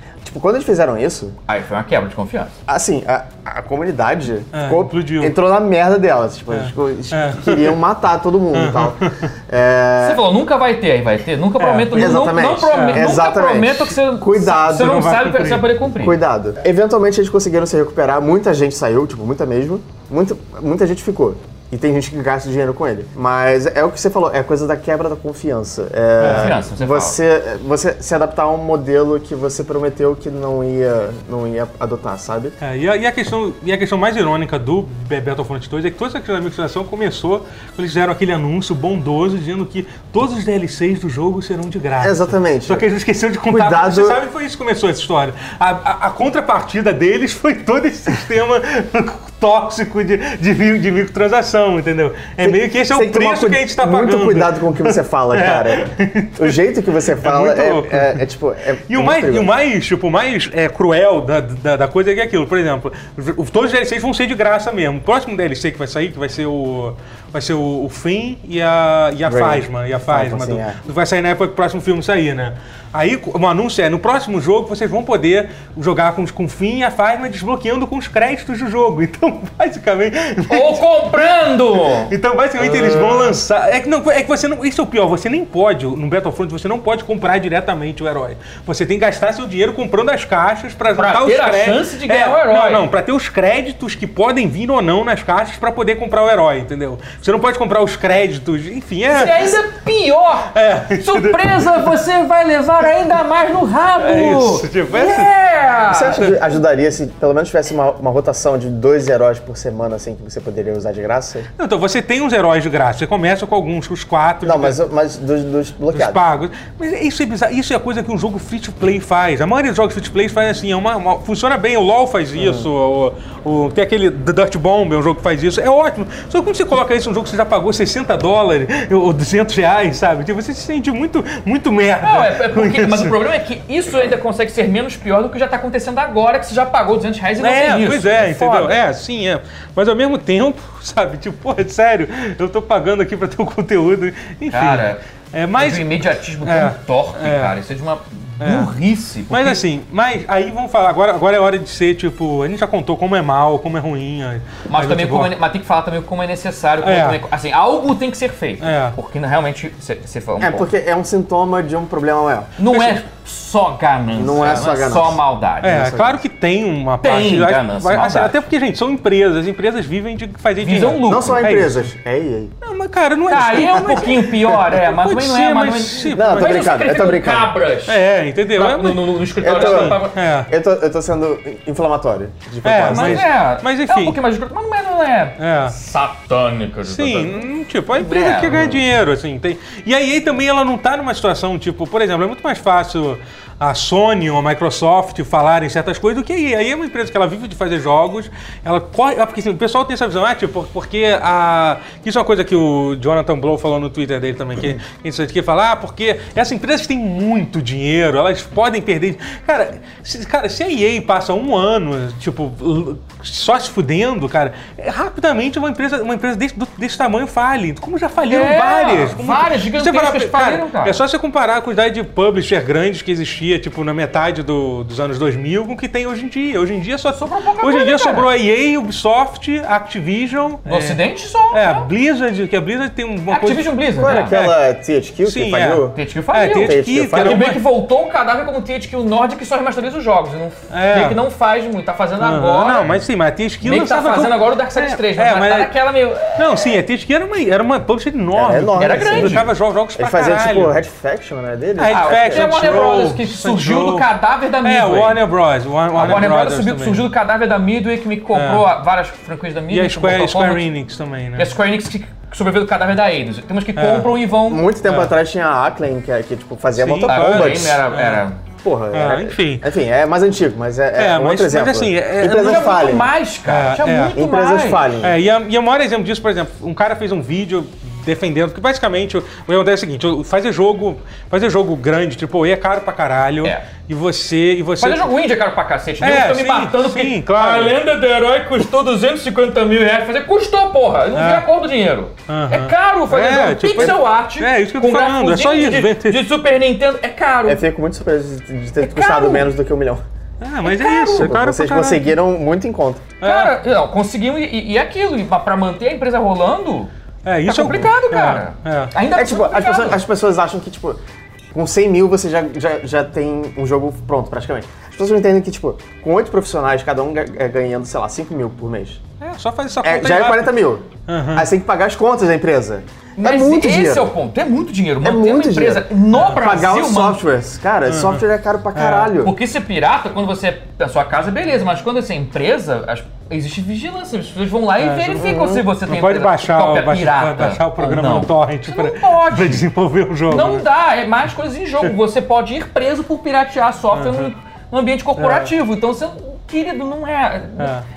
tipo, quando eles fizeram isso, Aí foi uma quebra de confiança. assim, a, a comunidade É, ficou- explodiu. entrou na merda dela. Tipo, eles, co- eles É. queriam matar todo mundo e tal. É, Você falou, nunca vai ter, aí vai ter. Nunca prometo, não, não, exatamente. não prometo, É, nunca exatamente. prometo que você, Cuidado, você não, não vai sabe o que você cumprir. vai poder cumprir. Cuidado. Eventualmente eles conseguiram se recuperar, muita gente saiu, tipo, muita mesmo. Muita, muita gente ficou. E tem gente que gasta dinheiro com ele. Mas é o que você falou, é a coisa da quebra da confiança. É, Confiança, você você, você se adaptar a um modelo que você prometeu que não ia, não ia adotar, sabe? É, e, a, e a questão, e a questão mais irônica do Be- Battlefront 2 é que toda essa questão da microtransação começou quando eles fizeram aquele anúncio bondoso dizendo que todos os DLCs do jogo serão de graça. Exatamente. Só que eles esqueceram de contar. Cuidado. Você sabe que foi isso que começou essa história. A, a- a contrapartida deles foi todo esse sistema tóxico de, de, mi- de microtransação, entendeu? É meio que esse é Tem o tomar preço que a gente está muito pagando. É. cuidado com o que você fala, cara. O jeito que você fala muito é, louco. é- é tipo. é- E é o, muito mais, e o perigoso. mais, tipo, o mais é, cruel da, da, da coisa é que é aquilo. Por exemplo, os- todos os DLCs vão ser de graça mesmo. O próximo DLC que vai sair, que vai ser o. Vai ser o, o Finn e a, e a Raven. Fasma. E a Fasma. Fasma, do- sim, é. do- Vai sair na época que o próximo filme sair, né? Aí o um anúncio é, no próximo jogo vocês vão poder jogar com, os- com o Finn e a Fasma desbloqueando com os créditos do jogo. Então, Então, basicamente. Ou comprando! Então, basicamente, eles Ah. vão lançar. É que, não, é que você não. Isso é o pior, você nem pode, no Battlefront, você não pode comprar diretamente o herói. Você tem que gastar seu dinheiro comprando as caixas pra Pra juntar os ter a créditos. É, chance de ganhar o herói. Não, não, pra ter os créditos que podem vir ou não nas caixas pra poder comprar o herói, entendeu? Você não pode comprar os créditos, enfim, E é. ainda pior! É. Surpresa, você vai levar ainda mais no rabo! É isso, tipo, é assim. Yeah! Você acha que ajudaria se pelo menos tivesse uma, uma rotação de dois heróis por semana, assim, que você poderia usar de graça? Não, Então, você tem uns heróis de graça. Você começa com alguns, os quatro. Não, de- mas, mas dos, dos Os bloqueados. pagos. Mas isso é bizarro. Isso é a coisa que um jogo free to play faz. A maioria dos jogos free to play faz assim. É uma, uma- funciona bem. O LoL faz isso. O, o- tem aquele The Dirt Bomb, é um jogo que faz isso. É ótimo. Só que quando você coloca isso num jogo que você já pagou 60 dólares ou 200 reais, sabe? Tipo, você se sente muito, muito merda. Não, é- é com porque- mas isso. o problema é que isso ainda consegue ser menos pior do que já tá acontecendo agora, que você já pagou 200 reais e não É, fez isso. pois é, entendeu? Foda. É, sim, é. Mas ao mesmo tempo, sabe? Tipo, pô, é sério, eu tô pagando aqui pra ter o conteúdo. Enfim. Cara, é, mas, O imediatismo É. tão torpe, É. cara. Isso é de uma burrice. Mas porque- assim, mas aí vamos falar, agora, agora é hora de ser, tipo, a gente já contou como é mal, como é ruim. a- tipo, Mas, a também Xbox. como é- mas tem que falar também como é necessário. como- tá É. como é- assim, algo tem que ser feito. É. Porque não- realmente, você você falou um É, pouco. porque é um sintoma de um problema maior. Não é só ganância. Não é só ganância. só maldade. É, claro que tem uma né? Tem parte. eu acho- ganância, vai- maldade. assim, até porque, gente, são empresas. As empresas vivem de fazer Visam dinheiro. um lucro. Não só É empresas, é EA. Não, mas cara, não é Tá, aí é um mas- pouquinho pior, é, mas Pode também não ser, é. Mas, mas mas, se- mas, Não, tô não brincando, eu tô sacrificam brincando. Cabras. É, entendeu? Pra- É, No, no- no escritório Eu tô- assim, pra- é. Eu tô, eu tô sendo inflamatório, de propósito. Mas, mas- é. mas É enfim. um pouquinho mais escroto, mas não é. Não é. É. Satânica. Sim, hum, tipo, a empresa É, quer ganhar não. dinheiro, assim. Tem... E a EA também ela não tá numa situação, tipo, por exemplo, é muito mais fácil a Sony ou a Microsoft falarem certas coisas do que a EA. A EA é uma empresa que ela vive de fazer jogos, ela corre. ah, Porque assim, o pessoal tem essa visão, ah, tipo, porque a. que Isso é uma coisa que o Jonathan Blow falou no Twitter dele também, que isso aqui fala, ah, porque essas empresas têm muito dinheiro, elas podem perder. Cara, se, cara, se a EA passa um ano, tipo, l- só se fudendo, cara, é, rapidamente uma empresa, uma empresa desse, do- desse tamanho fale. Como já faliram É, várias. Como- várias se você gigantescas parar pra- faliram, cara. É só você comparar a quantidade de publisher grandes que existia, tipo, na metade do- dos anos 2000 com o que tem hoje em dia. Hoje em dia só... Sobrou pouca Hoje em coisa, dia cara. sobrou a EA, Ubisoft, Activision... No é, Tá- ocidente só. É, a né? Blizzard, que a Blizzard tem uma coisa... Activision Blizzard. Não era né? aquela THQ é, Sim, que falhou? THQ É, faliu. tem Tem que, que cara, E faliu. uma- meio que voltou o cadáver como THQ Nordic que só remasteriza os jogos. e Não, É. Meio que não faz muito, tá fazendo Aham, agora. Não, mas sim, mas a THQ Meio que tá lançava fazendo tudo- agora o Darksiders É, 3, é, mas, mas tá mas- naquela meio. Não, sim, a THQ era uma, era uma publisher enorme. Era enorme, Era grande. Ele Lançava jogos, jogos pra Ele fazia caralho. tipo Red Faction, né? Dele? Ah, Red Ah, Faction, tem a Warner Sancho, Bros. que surgiu Sancho. do cadáver da Midway. É, Warner Bros. Warner, A Warner, Bros. Brothers subiu- também. surgiu do cadáver da Midway, que me comprou É. a- várias franquias da Midway. E a que Square, botou Square forma- Enix também, né? E a Square Enix que que sobreviveu do cadáver da Eidos. Tem É. umas que compram e vão... Muito tempo atrás tinha a Acklen, que, que tipo, fazia Sim. Ah, Mortal eu Kombat. lembro, era... É. era... Porra, Ah, era- enfim. Enfim, é mais antigo, mas é, é É, um mas- outro mas exemplo. assim, é- Empresas Tinha muito falhem. mais, É, cara. Tinha é. muito Empresas mais. falhem. É, e, a, e o maior exemplo disso, por exemplo, um cara fez um vídeo defendendo que basicamente o o que acontece é o seguinte, o- fazer jogo, fazer jogo grande, tipo, é caro pra caralho. É. E você e você Fazer jogo indie é caro pra cacete. É, É, tá me sim, matando sim, porque claro. a lenda do herói custou 250 mil reais. Fazer custou, porra. Não É. vira cor do dinheiro. Aham. É caro fazer É, jogo tipo, pixel é- art. é, isso que eu tô com falando, é só gráficozinho isso. De, de Super Nintendo. É caro. Eu fico muito surpreso de ter caro. custado menos do que um milhão. Ah, mas é, é caro. isso, é caro Vocês pra caralho. conseguiram muito em conta. Cara, não, conseguimos e- e, e aquilo. E pra, pra manter a empresa rolando, É, isso tá é o- complicado, é, cara. é. Ainda É tá tipo, as complicado. pessoas, as pessoas acham que, tipo, com 100 mil você já, já, já tem um jogo pronto, praticamente. As pessoas não entendem que, tipo, com oito profissionais, cada um ga- é ganhando, sei lá, 5 mil por mês. É, só fazer essa É, conta já aí é 40 rápido. mil. Aí você tem que pagar as contas da empresa. Mas é muito esse dinheiro. é o ponto. É muito dinheiro. É Manter muito uma empresa dinheiro. É. no Pagar Brasil, os mano. softwares. Cara, software é caro pra caralho. Porque ser pirata, quando você é da sua casa, beleza, mas quando você é empresa, as- existe vigilância. As pessoas vão lá e verificam se você É, Não tem pode empresa baixar, cópia o- baixar, né? pirata baixar o programa ou no torrent Você pra, não pode. pra desenvolver o jogo. Não né? dá, é mais coisas em jogo. Você pode ir preso por piratear software num, num ambiente corporativo. Então você, querido, não é. É.